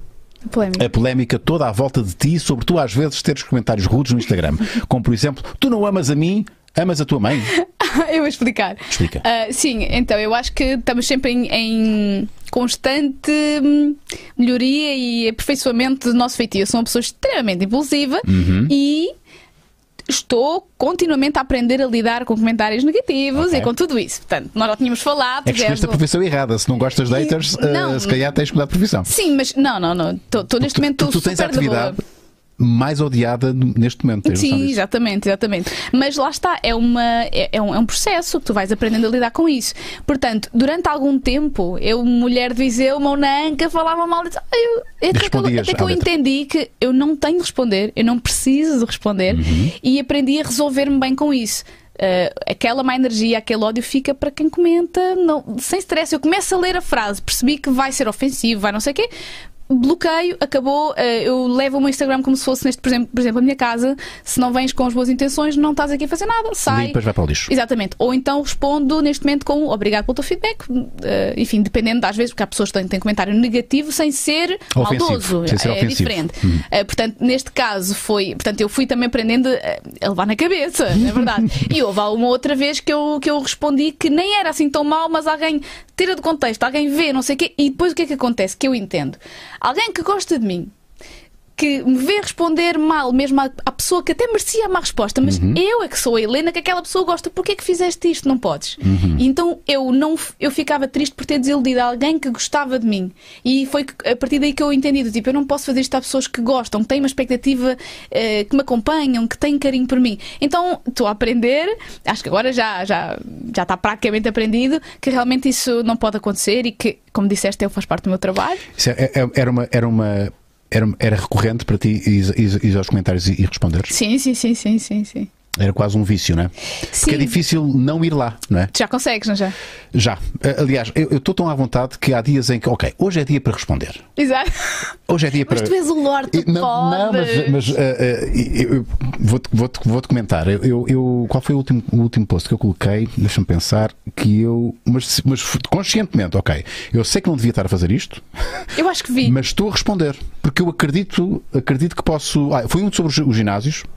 Polémica. a polémica toda à volta de ti, sobre tu às vezes teres comentários rudes no Instagram? Como por exemplo, tu não amas a mim, amas a tua mãe? eu vou explicar. Explica. Ah, sim, então eu acho que estamos sempre em, em constante hum, melhoria e aperfeiçoamento do nosso feitio. Eu sou uma pessoa extremamente impulsiva Uhum. e estou continuamente a aprender a lidar com comentários negativos Ok. e com tudo isso. Portanto, nós já tínhamos falado. É que já escolheste a vou- profissão errada. Se não gostas de haters, E- não. eh, se calhar tens que mudar de profissão. Sim, mas não, não, não. Estou neste momento tu, tu tens a super de boa. atividade mais odiada no- neste momento. tens noção Sim, disso? exatamente, exatamente. Mas lá está, é, uma, é, é um, é um processo que tu vais aprendendo a lidar com isso. Portanto, durante algum tempo, eu, mulher de Viseu, monanca, falava mal. disse, "Ah, Eu, até que, eu, Respondias até que eu à letra. entendi que Uhum. eu não tenho de responder, eu não preciso de responder e aprendi a resolver-me bem com isso. eh, aquela má energia, aquele ódio fica para quem comenta, não- sem stress. Eu começo a ler a frase, percebi que vai ser ofensivo, vai não sei o quê. Bloqueio, acabou, eh, eu levo o meu Instagram como se fosse neste, por exemplo, por exemplo, a minha casa. Se não vens com as boas intenções, não estás aqui a fazer nada, sai. Limpas, vai para o lixo. Exatamente. Ou então respondo neste momento com obrigado pelo teu feedback. Eh, enfim, dependendo às vezes, porque há pessoas que têm, têm comentário negativo sem ser Ofensivo, maldoso. sem ser é ofensivo. Hum. diferente. Eh, portanto, neste caso foi. Portanto, eu fui também aprendendo eh, a levar na cabeça, na verdade. e houve uma outra vez que eu, que eu respondi que nem era assim tão mal, mas alguém tira de contexto, alguém vê, não sei o quê. E depois o que é que acontece? Que eu entendo. Alguém que gosta de mim que me vê responder mal, mesmo à, à pessoa que até merecia a má resposta, mas eu é que sou a Helena que aquela pessoa gosta, porquê é que fizeste isto? Não podes. E então eu não f- eu ficava triste por ter desiludido alguém que gostava de mim. E foi que- a partir daí que eu entendi: do tipo, eu não posso fazer isto a pessoas que gostam, que têm uma expectativa, eh, que me acompanham, que têm carinho por mim. Então estou a aprender, acho que agora já, já, já está praticamente aprendido, que realmente isso não pode acontecer e que, como disseste, eu faz parte do meu trabalho. Isso é- é- era uma. Era uma era, era recorrente para ti ir, ir- ir aos comentários e, e responderes. Sim, sim, sim, sim, sim, sim. Era quase um vício, não é? Porque é Sim. difícil não ir lá, não é? Tu Já consegues, não já? Já. Eh, Aliás, eu eu estou tão à vontade que há dias em que, ok, hoje é dia para responder. Exato. Hoje é dia Mas para. tu és o Lorde, Eh, tu não, não, mas, podes. mas eh, eh, eu- eu vou-te vou vou comentar. Eu, eu- eu- qual foi o último, o último post que eu coloquei? Deixa-me pensar. Que eu. Mas, se- mas conscientemente, ok. Eu sei que não devia estar a fazer isto, Eu acho que vi. mas estou a responder. Porque eu acredito, acredito que posso. Ah, foi um sobre os- os ginásios